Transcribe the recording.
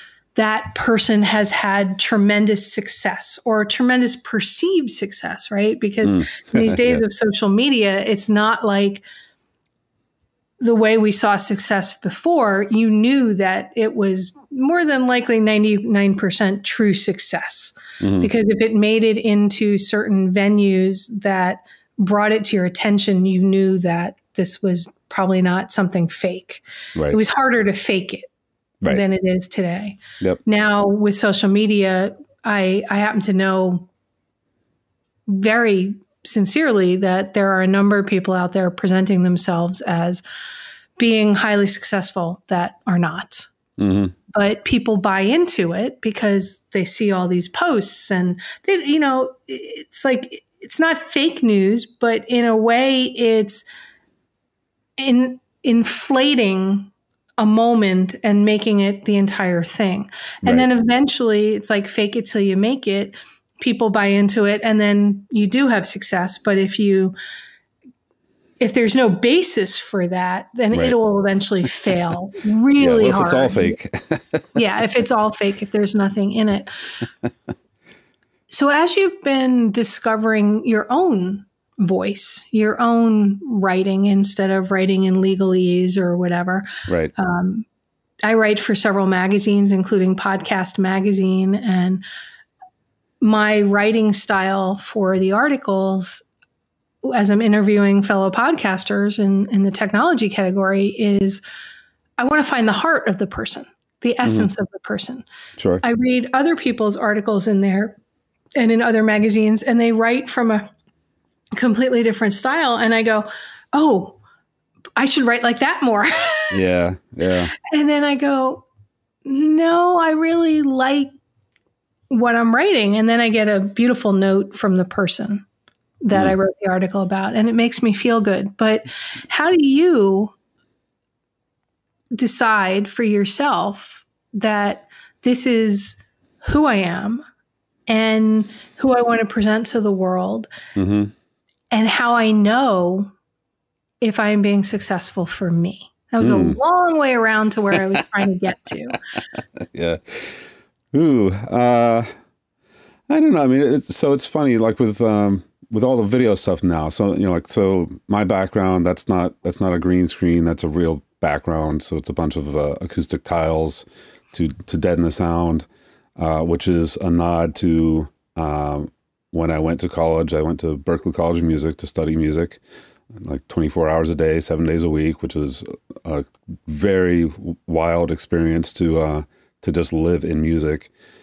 that person has had tremendous success or tremendous perceived success, right? Because mm. in these days yeah. of social media, it's not like the way we saw success before, you knew that it was more than likely 99% true success. Mm-hmm. Because if it made it into certain venues that brought it to your attention, you knew that this was probably not something fake. Right. It was harder to fake it right. than it is today. Yep. Now with social media, I I happen to know very sincerely that there are a number of people out there presenting themselves as being highly successful that are not. Mm-hmm but people buy into it because they see all these posts and they, you know, it's like it's not fake news, but in a way, it's in inflating a moment and making it the entire thing. And right. then eventually, it's like fake it till you make it. People buy into it, and then you do have success. But if you if there's no basis for that, then right. it will eventually fail really yeah, hard. If it's all fake. yeah, if it's all fake, if there's nothing in it. so as you've been discovering your own voice, your own writing instead of writing in legalese or whatever. Right. Um, I write for several magazines, including Podcast Magazine, and my writing style for the articles as I'm interviewing fellow podcasters in, in the technology category is I want to find the heart of the person, the mm-hmm. essence mm-hmm. of the person. Sure. I read other people's articles in there and in other magazines, and they write from a completely different style. And I go, oh, I should write like that more. yeah. Yeah. And then I go, no, I really like what I'm writing. And then I get a beautiful note from the person that mm. I wrote the article about, and it makes me feel good. But how do you decide for yourself that this is who I am and who I want to present to the world, mm-hmm. and how I know if I'm being successful for me? That was mm. a long way around to where I was trying to get to. yeah. Ooh. Uh, I don't know. I mean, it's, so it's funny, like with, um, with all the video stuff now so you know like so my background that's not that's not a green screen that's a real background. So it's a bunch of uh, acoustic tiles to to deaden the sound uh, which is a nod to um, when I went to college I went to Berklee College of Music to study music like 24 hours a day seven days a week which was a very wild experience to uh, to just live in music.